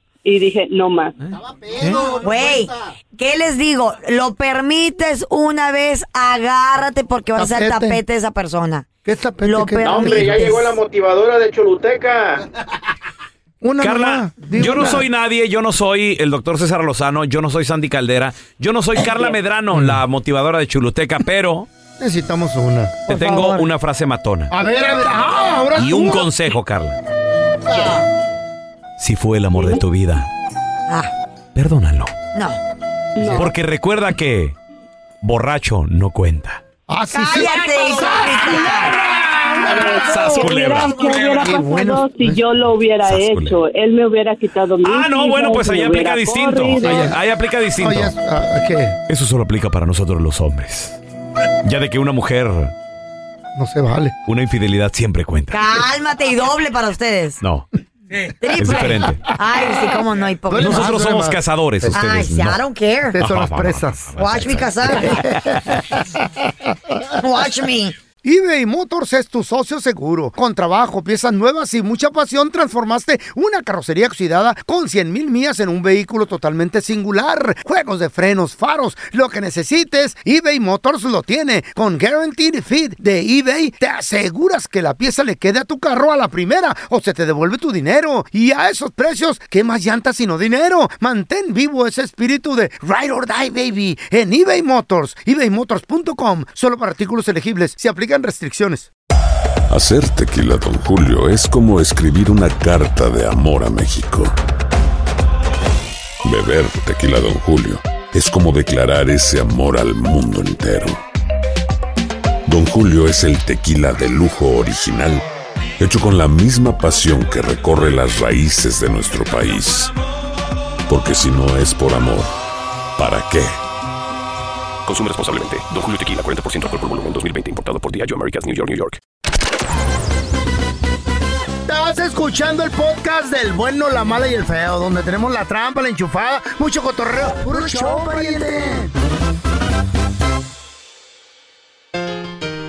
Y dije, no más. Eh, Güey, ¿qué les digo? Lo permites una vez, agárrate porque vas a ser Tapete. tapete de esa persona. ¿Qué está pensando? Lo permites. motivadora de Choluteca. Una Carla, nomás. Digo, yo no una. soy nadie, yo no soy el doctor César Lozano, yo no soy Sandy Caldera, yo no soy Carla Medrano, la motivadora de Chuluteca, pero Necesitamos una. te Por tengo favor. una frase matona A ver, a ver. Ah, ahora y tú. un consejo, Carla. Si fue el amor de tu vida, Ah, perdónalo, no. porque recuerda que borracho no cuenta. Ah, sí, sí. Cállate, hipócrita. Sas ¿Qué culebra. hubiera, qué hubiera Qué pasado bueno. pues, si yo lo hubiera eh? Sas hecho? culebra. Él me hubiera quitado mi Ah, no, bueno, pues ahí aplica distinto. Allá. Ahí aplica distinto. Oye, ah, ¿qué? Eso solo aplica para nosotros los hombres. Ya de que una mujer, No se vale. una infidelidad siempre cuenta. Cálmate y doble para ustedes. No, Triple. es diferente. Ay, sí, cómo no, hipócrita. Duele más. Nosotros somos además. cazadores, Ay, ustedes sí, no. Ah, I don't care. Ustedes son las presas. Watch me casar. Watch me. eBay Motors es tu socio seguro. Con trabajo, piezas nuevas y mucha pasión, transformaste una carrocería oxidada con 100 mil millas en un vehículo totalmente singular. Juegos de frenos, faros, lo que necesites, eBay Motors lo tiene. Con Guaranteed Fit de eBay, te aseguras que la pieza le quede a tu carro a la primera o se te devuelve tu dinero. Y a esos precios, ¿qué más llantas sino dinero? Mantén vivo ese espíritu de Ride or Die, baby, en eBay Motors. ebaymotors.com. Solo para artículos elegibles. Se aplican restricciones. Hacer tequila, Don Julio, es como escribir una carta de amor a México. Beber tequila, Don Julio, es como declarar ese amor al mundo entero. Don Julio es el tequila de lujo original, hecho con la misma pasión que recorre las raíces de nuestro país. Porque si no es por amor, ¿para qué? Consume responsablemente. Don Julio Tequila, 40% alcohol por volumen, 2020. Importado por Diageo Americas, New York, New York. Estás escuchando el podcast del bueno, la mala y el feo, donde tenemos la trampa, la enchufada, mucho cotorreo. ¡Puro show, pariente!